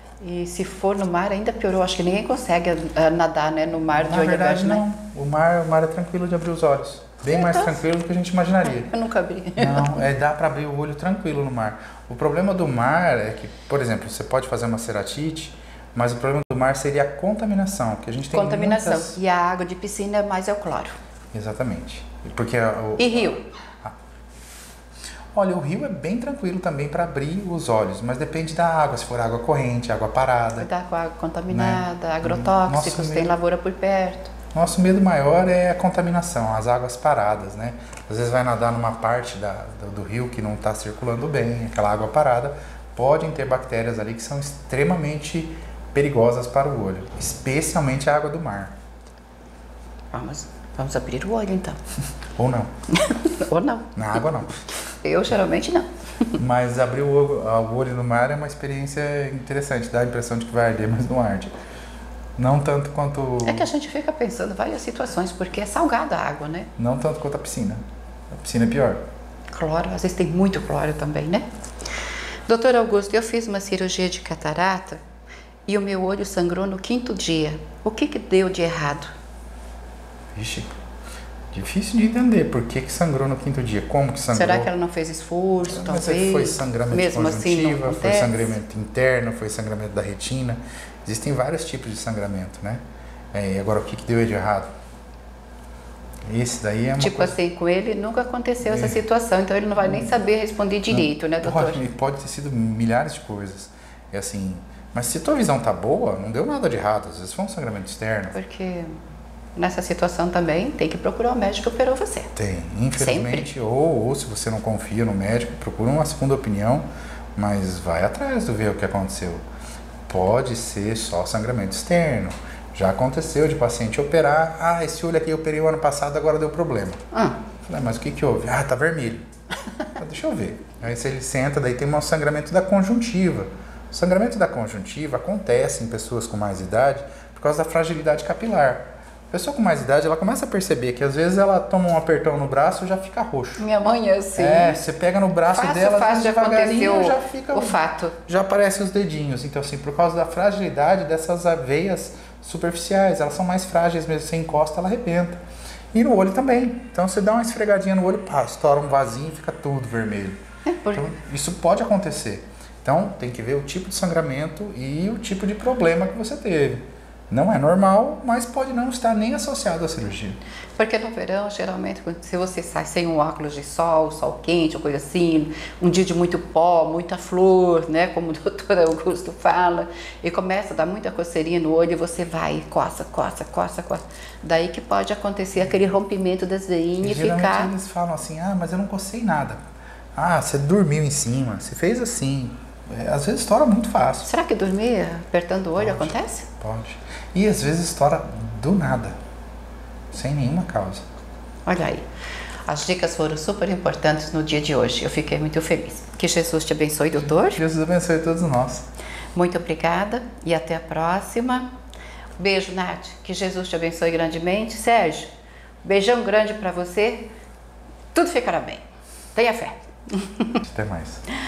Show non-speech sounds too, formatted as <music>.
E se for no mar, ainda piorou. Acho que ninguém consegue ah, nadar né, no mar de Na olho verdade, aberto, né? não. O mar, o mar é tranquilo de abrir os olhos. Bem mais Então- tranquilo do que a gente imaginaria. <laughs> Eu nunca abri. Não, é, dá para abrir o olho tranquilo no mar. O problema do mar é que, por exemplo, você pode fazer uma ceratite, mas o problema do mar seria a contaminação, que a gente tem Contaminação. muitas- E a água de piscina é mais é o cloro. Exatamente. Porque a- o- E rio? Olha, o rio é bem tranquilo também para abrir os olhos, mas depende da água, se for água corrente, água parada. Cuidar com água contaminada, Né? agrotóxicos, Nossa, tem lavoura por perto. Nosso medo maior é a contaminação, as águas paradas, né? Às vezes vai nadar numa parte da- do, do rio que não está circulando bem, aquela água parada, podem ter bactérias ali que são extremamente perigosas para o olho, especialmente a água do mar, Vamos, vamos abrir o olho então. ou não. <laughs> Ou não. Na água não. Eu geralmente não. Mas abrir o olho, o olho no mar é uma experiência interessante, dá a impressão de que vai arder, mas não arde. Não tanto quanto É que a gente fica pensando várias situações, porque é salgada a água, né? não tanto quanto a piscina. A piscina é pior. Cloro, às vezes tem muito cloro também, né? Doutor Augusto, eu fiz uma cirurgia de catarata e o meu olho sangrou no quinto dia. O que que deu de errado? Vixe, difícil de entender por que, que sangrou no quinto dia. Como que sangrou? Será que ela não fez esforço, Mas talvez? foi sangramento Mesmo de assim, não foi sangramento interno, foi sangramento da retina. Existem vários tipos de sangramento, né? É, agora, o que, que deu de errado? Esse daí é uma Tipo coisa... assim, com ele nunca aconteceu essa É. situação, então ele não vai nem saber responder direito, né, doutor? Pode, pode ter sido milhares de coisas. É assim, mas se tua visão tá boa, não deu nada de errado. Às vezes foi um sangramento externo. Porque nessa situação também tem que procurar o médico que operou você. Tem, infelizmente, ou, ou se você não confia no médico, procura uma segunda opinião, mas vai atrás do ver o que aconteceu. Pode ser só sangramento externo. Já aconteceu de paciente operar, ah, esse olho aqui eu operei o ano passado, agora deu problema. Ah, Falei, mas o que que houve? Ah, tá vermelho. <laughs> Ah, Deixa eu ver. Aí se ele senta, daí tem um sangramento da conjuntiva. O sangramento da conjuntiva acontece em pessoas com mais idade, por causa da fragilidade capilar. A pessoa com mais idade, ela começa a perceber que às vezes ela toma um apertão no braço e já fica roxo. Minha mãe é assim. É, você pega no braço fácil, dela, fácil de acontecer o, já fica o fato. Já aparecem os dedinhos. Então assim, por causa da fragilidade dessas veias superficiais, elas são mais frágeis mesmo, você encosta, ela arrebenta. E no olho também. Então você dá uma esfregadinha no olho, pá, estoura um vasinho e fica tudo vermelho. É. Então, isso pode acontecer. Então tem que ver o tipo de sangramento e o tipo de problema que você teve. Não é normal, mas pode não estar nem associado à cirurgia. Porque no verão, geralmente, se você sai sem um óculos de sol, sol quente, ou coisa assim, um dia de muito pó, muita flor, né, como o <laughs> doutor Augusto fala, e começa a dar muita coceirinha no olho, e você vai, coça, coça, coça, coça. Daí que pode acontecer aquele rompimento das veinhas e, e ficar... eles falam assim, ah, mas eu não cocei nada. Ah, você dormiu em cima, você fez assim. É, às vezes estoura muito fácil. Será que dormir apertando o olho pode, acontece? Pode. E às vezes estoura do nada, sem nenhuma causa. Olha aí. As dicas foram super importantes no dia de hoje. Eu fiquei muito feliz. Que Jesus te abençoe, doutor. Jesus abençoe todos nós. Muito obrigada e até a próxima. Beijo, Nath. Que Jesus te abençoe grandemente. Sérgio, beijão grande para você. Tudo ficará bem. Tenha fé. Até mais.